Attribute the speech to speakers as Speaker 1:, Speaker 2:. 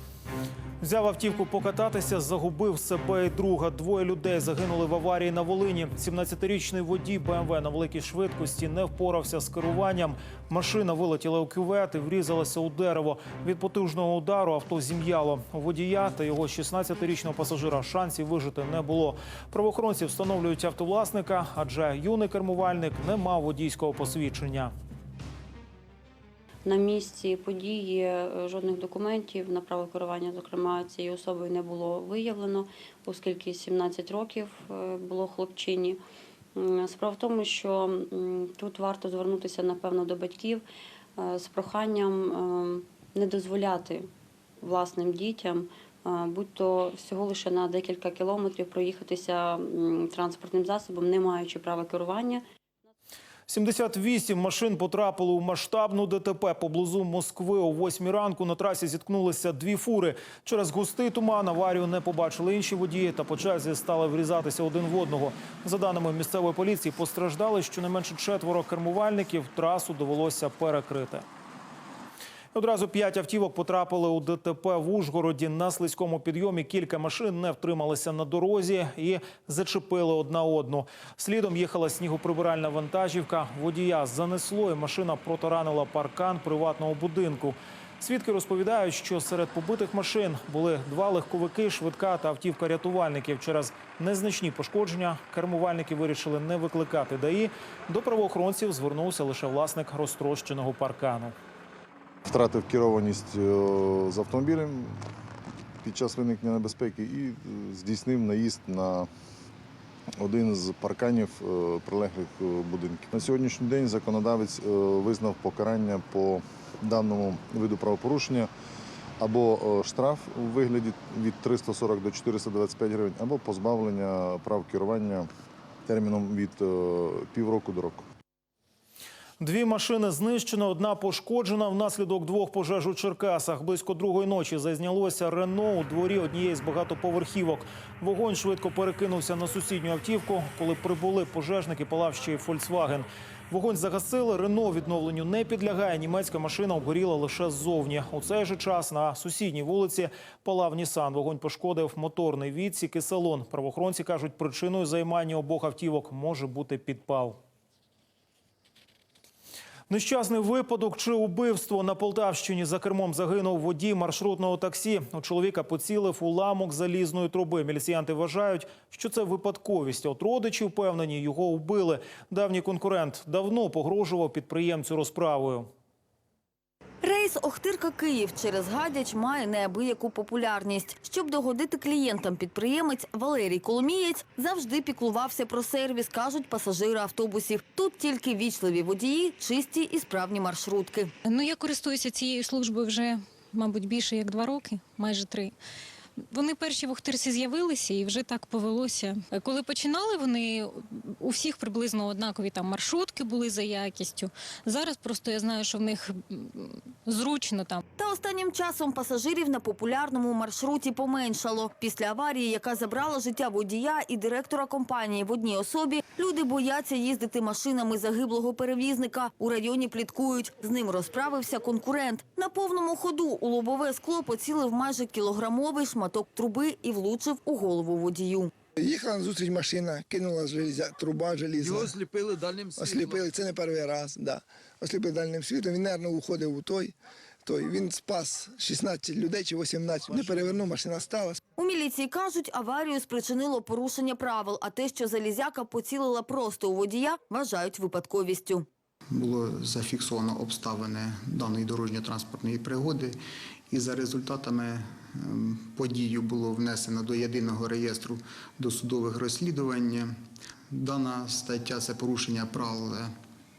Speaker 1: взяв автівку покататися, загубив себе і друга. Двоє людей загинули в аварії на Волині. 17-річний водій БМВ на великій швидкості не впорався з керуванням. Машина вилетіла у кювет і врізалася у дерево. Від потужного удару авто зім'яло. Водія та його 16-річного пасажира шансів вижити не було. Правоохоронці встановлюють автовласника, адже юний кермувальник не мав водійського посвідчення.
Speaker 2: На місці події е, жодних документів на право керування, зокрема, цією особою не було виявлено, оскільки 17 років е, було хлопчині. Справа в тому, що тут варто звернутися, напевно, до батьків е, з проханням е, не дозволяти власним дітям, е, будь-то всього лише на декілька кілометрів проїхатися транспортним засобом, не маючи права керування.
Speaker 1: 78 машин потрапили у масштабну ДТП поблизу Москви. О 8 ранку на трасі зіткнулися дві фури. Через густий туман аварію не побачили інші водії та по черзі стали врізатися один в одного. За даними місцевої поліції, постраждали щонайменше четверо кермувальників. Трасу довелося перекрити. Одразу п'ять автівок потрапили у ДТП в Ужгороді. На слизькому підйомі кілька машин не втрималися на дорозі і зачепили одна одну. Слідом їхала снігоприбиральна вантажівка. Водія занесло, і машина протаранила паркан приватного будинку. Свідки розповідають, що серед побитих машин були два легковики, швидка та автівка рятувальників. Через незначні пошкодження кермувальники вирішили не викликати ДАІ. До правоохоронців звернувся лише власник розтрощеного паркану.
Speaker 3: Втратив керованість е, з автомобілем під час виникнення небезпеки і е, здійснив наїзд на один з парканів е, прилеглих будинків. На сьогоднішній день законодавець визнав покарання по даному виду правопорушення або штраф у вигляді від 340 до 425 гривень, або позбавлення прав керування терміном від півроку до року.
Speaker 1: Дві машини знищено, одна пошкоджена внаслідок двох пожеж у Черкасах. Близько другої ночі зазнялося Рено у дворі однієї з багатоповерхівок. Вогонь швидко перекинувся на сусідню автівку. Коли прибули пожежники, палав ще й Фольксваген. Вогонь загасили. Рено відновленню не підлягає. Німецька машина обгоріла лише ззовні. У цей же час на сусідній вулиці палав Нісан. Вогонь пошкодив моторний відсік і салон. Правоохоронці кажуть, причиною займання обох автівок може бути підпал. Нещасний випадок чи убивство на Полтавщині за кермом загинув водій маршрутного таксі. У чоловіка поцілив уламок залізної труби. Міліціянти вважають, що це випадковість. От родичі впевнені, його вбили. Давній конкурент давно погрожував підприємцю розправою.
Speaker 4: Рейс Охтирка Київ через Гадяч має неабияку популярність. Щоб догодити клієнтам, підприємець Валерій Коломієць завжди піклувався про сервіс, кажуть пасажири автобусів. Тут тільки вічливі водії, чисті і справні маршрутки.
Speaker 5: Ну, я користуюся цією службою вже, мабуть, більше як два роки, майже три. Вони перші в Охтирці з'явилися і вже так повелося. Коли починали, вони у всіх приблизно однакові там маршрутки були за якістю. Зараз просто я знаю, що в них зручно там.
Speaker 4: Та останнім часом пасажирів на популярному маршруті поменшало. Після аварії, яка забрала життя водія і директора компанії в одній особі, люди бояться їздити машинами загиблого перевізника. У районі пліткують. З ним розправився конкурент. На повному ходу у лобове скло поцілив майже кілограмовий шматок труби і влучив у голову водію.
Speaker 6: Їхала на зустріч машина, кинула железя, труба желізна.
Speaker 7: Його осліпили дальнім світлом.
Speaker 6: Осліпили, це не перший раз, да. Осліпили дальним світом. Він, мабуть, уходив у той. той. Він спас 16 людей чи 18. Не перевернув, машина стала.
Speaker 4: У міліції кажуть, аварію спричинило порушення правил, а те, що залізяка поцілила просто у водія, вважають випадковістю.
Speaker 8: Було зафіксовано обставини даної дорожньо-транспортної пригоди, і за результатами подію було внесено до єдиного реєстру досудових розслідувань. Дана стаття це порушення правил е,